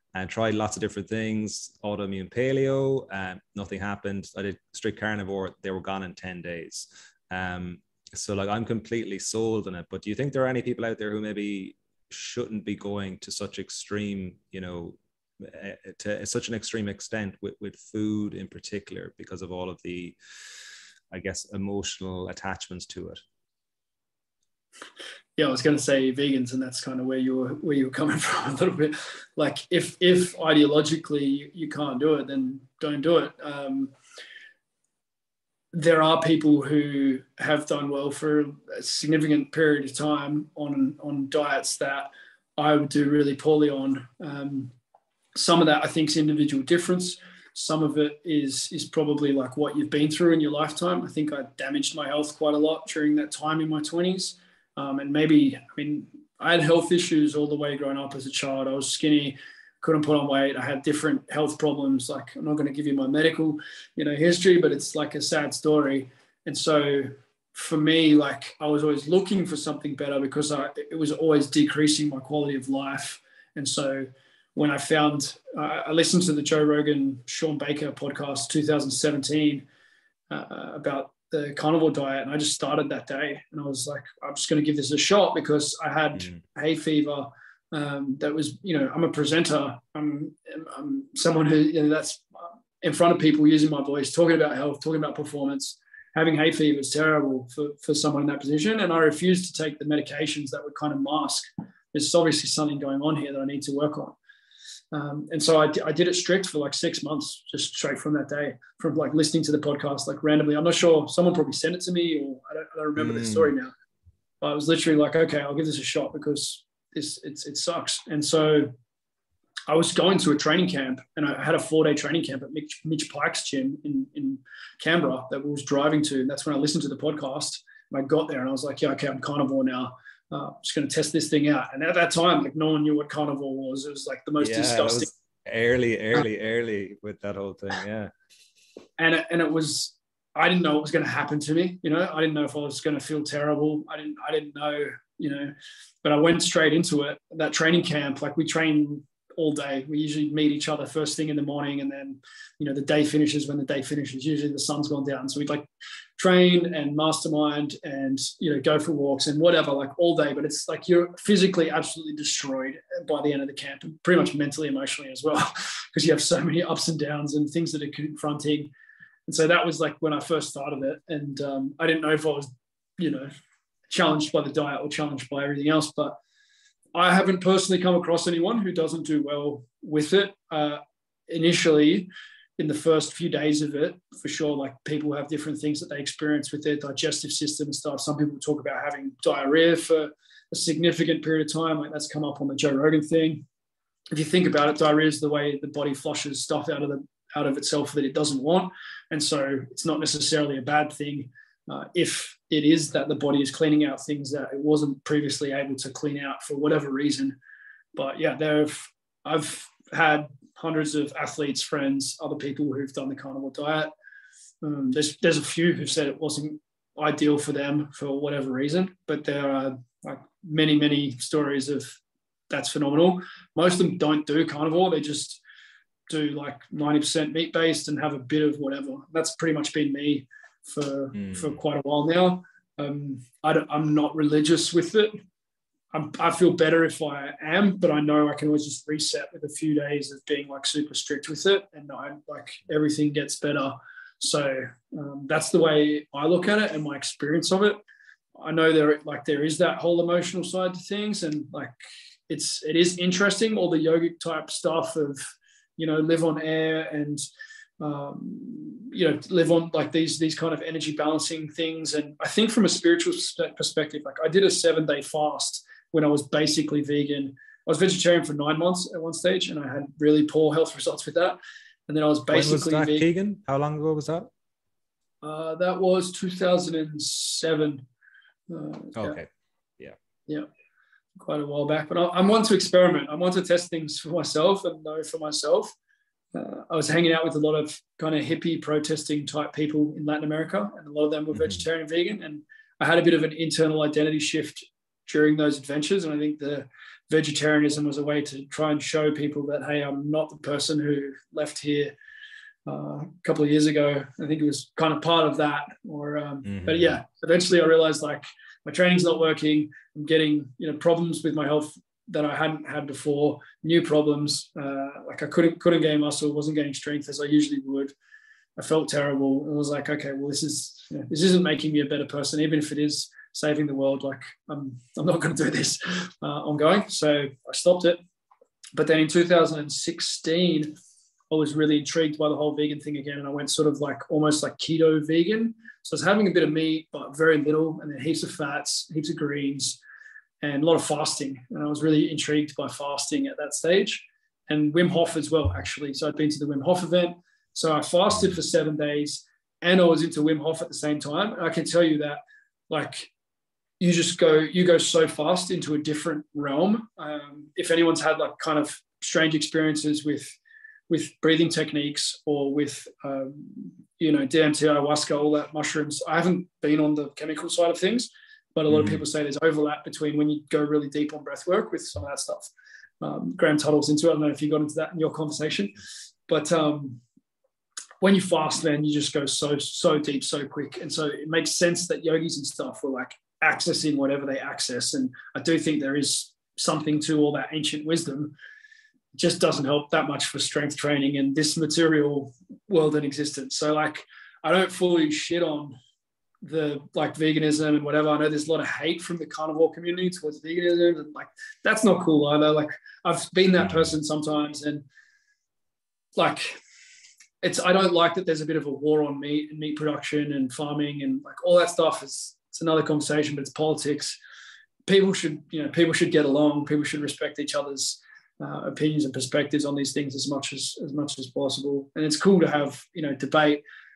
and tried lots of different things autoimmune paleo and nothing happened. I did strict carnivore they were gone in 10 days. Um, so like i'm completely sold on it but do you think there are any people out there who maybe shouldn't be going to such extreme you know to such an extreme extent with, with food in particular because of all of the i guess emotional attachments to it. Yeah i was going to say vegans and that's kind of where you were where you were coming from a little bit. Like if if ideologically you, you can't do it then don't do it. Um, there are people who have done well for a significant period of time on on diets that I would do really poorly on. Um, some of that I think is individual difference. Some of it is is probably like what you've been through in your lifetime. I think I damaged my health quite a lot during that time in my twenties, um, and maybe I mean I had health issues all the way growing up as a child. I was skinny, couldn't put on weight. I had different health problems. Like I'm not going to give you my medical, you know, history, but it's like a sad story. And so for me, like I was always looking for something better because I, it was always decreasing my quality of life. And so when I found, uh, I listened to the Joe Rogan, Shawn Baker podcast 2017 uh, about the carnivore diet. And I just started that day. And I was like, I'm just going to give this a shot because I had mm. hay fever. Um, that was, you know, I'm a presenter. I'm, I'm someone who, you know, that's in front of people using my voice, talking about health, talking about performance. Having hay fever is terrible for, for someone in that position. And I refused to take the medications that would kind of mask. There's obviously something going on here that I need to work on. Um, and so I, I did it strict for like six months, just straight from that day, from like listening to the podcast, like randomly. I'm not sure, someone probably sent it to me, or I don't, I don't remember mm. the story now. But I was literally like, okay, I'll give this a shot because it's, it's, it sucks. And so I was going to a training camp and I had a four day training camp at Mitch, Mitch Pike's gym in, in Canberra that we was driving to. And that's when I listened to the podcast and I got there and I was like, yeah, okay, I'm carnivore now uh, I'm just going to test this thing out. And at that time, like no one knew what carnivore was. It was like the most yeah, disgusting. Early, early, early with that whole thing. Yeah. And it, and it was, I didn't know what was going to happen to me. You know, I didn't know if I was going to feel terrible. I didn't, I didn't know, you know, but I went straight into it. That training camp, like we train all day. We usually meet each other first thing in the morning, and then you know the day finishes when the day finishes. Usually the sun's gone down, so we'd like train and mastermind and you know go for walks and whatever like all day. But it's like you're physically absolutely destroyed by the end of the camp, and pretty much mentally, emotionally as well, because you have so many ups and downs and things that are confronting. And so that was like when I first started it, and um, I didn't know if I was you know challenged by the diet or challenged by everything else, but I haven't personally come across anyone who doesn't do well with it. Uh, initially, in the first few days of it, for sure, like people have different things that they experience with their digestive system and stuff. Some people talk about having diarrhea for a significant period of time, like that's come up on the Joe Rogan thing. If you think about it, diarrhea is the way the body flushes stuff out of the out of itself that it doesn't want, and so it's not necessarily a bad thing uh, if it is that the body is cleaning out things that it wasn't previously able to clean out for whatever reason. But yeah, there've I've had hundreds of athletes, friends, other people who've done the carnivore diet. Um, there's there's a few who've said it wasn't ideal for them for whatever reason, but there are like many many stories of that's phenomenal. Most of them don't do carnivore; they just do like 90% meat based and have a bit of whatever. That's pretty much been me for mm. for quite a while now. Um, I am not religious with it. I'm, i feel better if I am, but I know I can always just reset with a few days of being like super strict with it, and I like everything gets better. So um, that's the way I look at it and my experience of it. I know there like there is that whole emotional side to things, and like it's it is interesting all the yogic type stuff of you know live on air and um, you know live on like these these kind of energy balancing things. And i think from a spiritual perspective like i did a seven day fast when i was basically vegan. I was vegetarian for nine months at one stage and i had really poor health results with that. And then i was basically was vegan. vegan. how long ago was that? Uh, that was 2007 uh, okay. Yeah. Yeah. Quite a while back but i'm one to experiment. I want to test things for myself and know for myself uh, I was hanging out with a lot of kind of hippie protesting type people in Latin America, and a lot of them were mm-hmm. vegetarian, vegan, and I had a bit of an internal identity shift during those adventures. And I think the vegetarianism was a way to try and show people that hey, I'm not the person who left here uh, a couple of years ago. I think it was kind of part of that. Or, um, mm-hmm. but yeah, eventually I realized like my training's not working. I'm getting you know problems with my health that I hadn't had before, new problems. Uh, like I couldn't couldn't gain muscle, wasn't getting strength as I usually would. I felt terrible. I was like, okay, well, this is this isn't making me a better person, even if it is saving the world. Like I'm I'm not going to do this uh, ongoing. So I stopped it. But then in 2016, I was really intrigued by the whole vegan thing again, and I went sort of like almost like keto vegan. So I was having a bit of meat, but very little, and then heaps of fats, heaps of greens and a lot of fasting. And I was really intrigued by fasting at that stage and Wim Hof as well, actually. So I'd been to the Wim Hof event. So I fasted for seven days and I was into Wim Hof at the same time. And I can tell you that, like, you just go, you go so fast into a different realm. Um, if anyone's had like kind of strange experiences with, with breathing techniques or with, um, you know, DMT, ayahuasca, all that mushrooms, I haven't been on the chemical side of things, but a lot mm. of people say there's overlap between when you go really deep on breath work with some of that stuff. Um, Graham Tuttle's into it. I don't know if you got into that in your conversation, but um, when you fast, man, you just go so so deep, so quick, and so it makes sense that yogis and stuff were like accessing whatever they access. And I do think there is something to all that ancient wisdom. It just doesn't help that much for strength training and this material world in existence. So like, I don't fully shit on the like veganism and whatever. I know there's a lot of hate from the carnivore community towards veganism, and like that's not cool either. Like I've been that person sometimes, and like it's I don't like that there's a bit of a war on meat and meat production and farming and like all that stuff is it's another conversation, but it's politics. People should you know people should get along. People should respect each other's. Uh, opinions and perspectives on these things as much as as much as possible, and it's cool to have you know debate